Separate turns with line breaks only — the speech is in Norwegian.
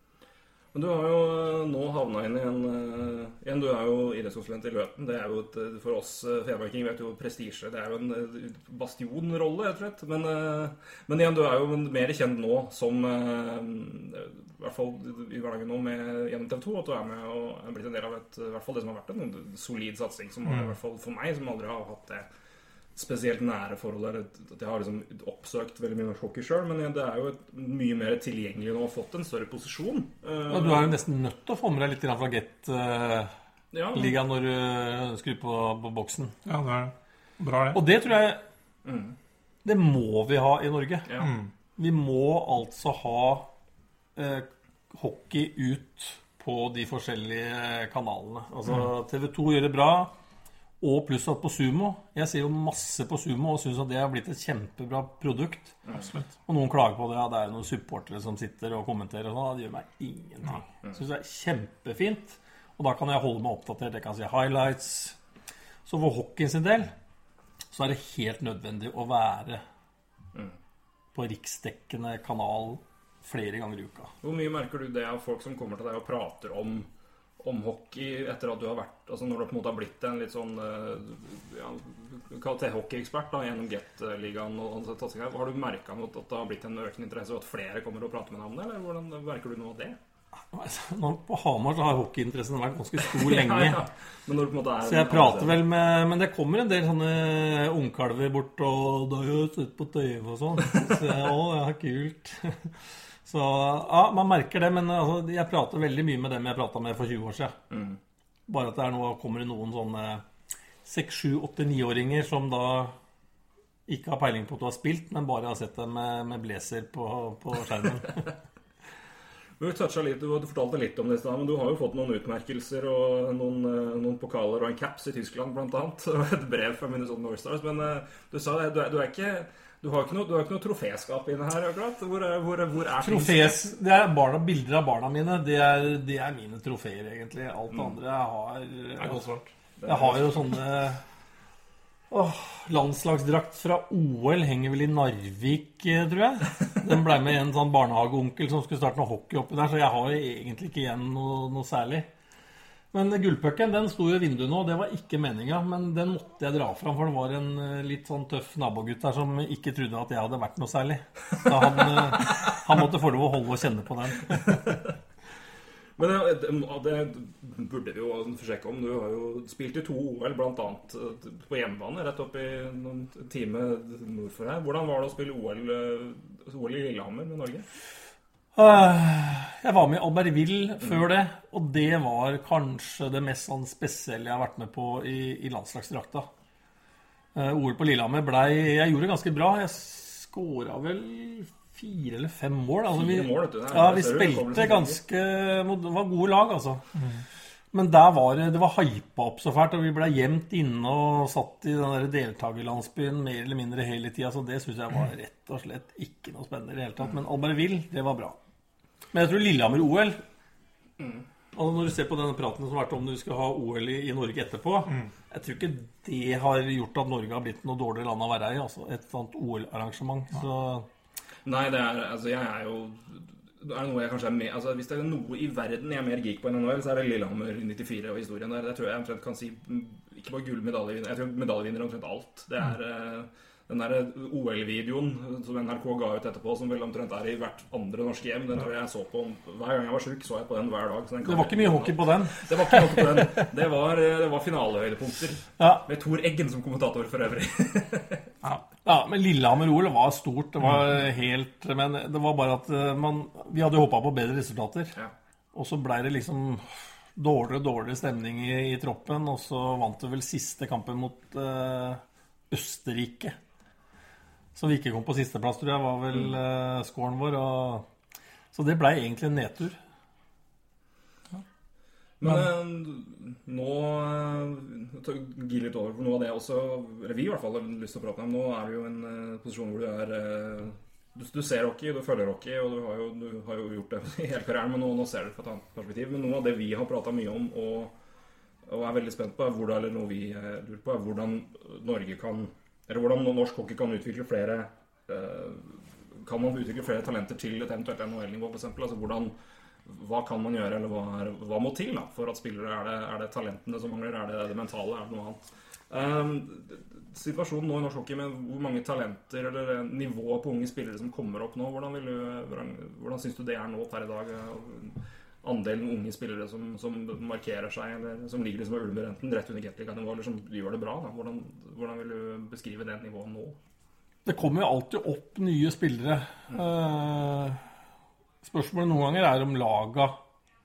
Men du har jo eh, nå havna inn i en eh, Igjen, du er jo idrettskonsulent i Løten. Det er jo et, eh, For oss Femarking vet jo prestisje. Det er jo en bastionrolle, rett og slett. Men, men igjen, du er jo mer kjent nå som I hvert fall i hverdagen nå med, gjennom TV 2. At du er med og er blitt en del av et, i hvert fall det som har vært en solid satsing. Som har, i hvert fall for meg, som aldri har hatt det spesielt nære forhold der at jeg har liksom oppsøkt veldig mye norsk hockey sjøl, men det er jo et, mye mer tilgjengelig nå og fått en større posisjon.
Ja, du er jo nesten nødt til å få med deg litt fra Get-ligaen når du skrur på, på boksen.
Ja, det er bra, det.
Og det tror jeg
Mm.
Det må vi ha i Norge.
ja.
Vi må altså ha eh, hockey ut på de forskjellige kanalene. Altså TV 2 gjør det bra. Og pluss at på Sumo Jeg ser jo masse på Sumo og syns at det har blitt et kjempebra produkt.
Absolutt.
Og noen klager på det. Ja, det er jo noen supportere som sitter og kommenterer og sånn. Det gjør meg ingenting. Jeg syns det er kjempefint. Og da kan jeg holde meg oppdatert. Jeg kan si highlights. Så for hockeyen sin del så er det helt nødvendig å være på riksdekkende kanal flere ganger i uka.
Hvor mye merker du det av folk som kommer til deg og prater om, om hockey etter at du har vært Altså når du på en måte har blitt en litt sånn eh, ja, Kall det hockeyekspert da, gjennom Get-ligaen og her. Har du merka at det har blitt en økende interesse, og at flere kommer og prater med deg om det? Eller hvordan merker du noe av det?
På Hamar så har hockeyinteressen vært ganske stor lenge.
Ja, ja.
Så jeg prater vel med Men det kommer en del sånne ungkalver bort og 'Da har jeg sett på TV' og sånn. Så jeg, å, ja, kult. Så ja, man merker det. Men altså, jeg prater veldig mye med dem jeg prata med for 20 år siden.
Mm.
Bare at det er nå kommer det noen sånne 6, 7, 8, 9-åringer som da ikke har peiling på at du har spilt, men bare har sett deg med, med blazer på, på skjermen.
Men Vi litt, Du fortalte litt om det men du har jo fått noen utmerkelser og noen, eh, noen pokaler og en caps i Tyskland, annet. Og et brev fra Minnesota North Stars. Men eh, du sa det, du er, du er ikke du har ikke noe, du har ikke noe troféskap inne her, akkurat? Hvor, er- hvor, hvor er?
Trofés, det er barna, Bilder av barna mine. Det er, det er mine trofeer, egentlig. Alt det andre jeg har
Det er godt svart.
Jeg har jo sånne Åh, Landslagsdrakt fra OL henger vel i Narvik, eh, tror jeg. Den ble med en sånn barnehageonkel som skulle starte noe hockey oppi der, så jeg har jo egentlig ikke igjen noe, noe særlig. Men gullpucken den sto jo i vinduet nå, det var ikke meninga. Men den måtte jeg dra fram, for det var en eh, litt sånn tøff nabogutt der som ikke trodde at jeg hadde vært noe særlig. Så han, eh, han måtte få lov å holde og kjenne på den.
Men det, det burde vi jo forsøke om. Du har jo spilt i to OL, bl.a. på hjemmebane, rett opp i noen time nord for her. Hvordan var det å spille OL, eh, OL i Lillehammer med Norge?
Øh, Jeg var med i Albertville før det, og det var kanskje det mest sånn spesielle jeg har vært med på i, i landslagsdrakta. Eh, OL på Lillehammer blei Jeg gjorde det ganske bra. Jeg skåra vel fire eller fem mål. Altså, vi,
mål, du.
Ja, vi spilte ganske Det var gode lag, altså. Men der var det Det var hypa opp så fælt, og vi ble gjemt inne og satt i den der deltakerlandsbyen mer eller mindre hele tida, så det syns jeg var rett og slett ikke noe spennende i det hele tatt. Men Albertville, det var bra. Men jeg tror Lillehammer-OL Altså Når du ser på denne praten som har vært om du skal ha OL i, i Norge etterpå Jeg tror ikke det har gjort at Norge har blitt noe dårligere land å være i. Altså Et sånt OL-arrangement. Så
Nei, det er Altså, jeg er jo det er noe jeg kanskje er med, altså Hvis det er noe i verden jeg er mer geek på enn NHL, så er det Lillehammer 94 og historien der. Det tror jeg omtrent kan si mm, Ikke bare gullmedaljevinner, jeg tror medaljevinner omtrent alt. Det er eh, den der OL-videoen som NRK ga ut etterpå, som vel omtrent er i hvert andre norske hjem, den tror jeg jeg så på hver gang jeg var sjuk. Så jeg på den hver dag. så den
det var ikke mye hockey på den.
Det var ikke hockey på den. Det var, det var finalehøydepunkter.
Ja,
Med Tor Eggen som kommentator for øvrig.
ja Men Lillehammer-OL var stort. Det var helt Men det var bare at eh, man Vi hadde håpa på bedre resultater.
Ja.
Og så blei det liksom dårligere og dårligere stemning i, i troppen. Og så vant du vel siste kampen mot uh, Østerrike. Så vi ikke kom på sisteplass, tror jeg, var vel uh, scoren vår. Og, så det blei egentlig en nedtur.
Men eh, nå eh, ta- Gi litt over for noe av det også Eller vi i hvert fall har lyst til å prate om. Nå er du jo i en eh, posisjon hvor du er eh, du, du ser hockey, du følger hockey, og du har jo, du har jo gjort det i hele karrieren, men nå, nå ser du det fra et annet perspektiv. Men noe av det vi har prata mye om og, og er veldig spent på, er hvordan, eller noe vi eh, lurer på, er hvordan Norge kan Eller hvordan norsk hockey kan utvikle flere eh, Kan man utvikle flere talenter til et eventuelt NHL-nivå, f.eks.? Altså hvordan hva kan man gjøre, eller hva, er, hva må til da, for at spillere Er det, er det talentene som mangler? Er det det mentale? Er det noe annet? Um, situasjonen nå i norsk hockey med hvor mange talenter eller nivået på unge spillere som kommer opp nå, hvordan, du, hvordan, hvordan syns du det er nå per i dag? Andelen unge spillere som, som markerer seg, eller som ligger liksom og ulmer enten rett under Gateliga-nivå, eller som gjør det bra. Da. Hvordan, hvordan vil du beskrive det nivået nå?
Det kommer jo alltid opp nye spillere. Eh, spørsmålet noen ganger er om laga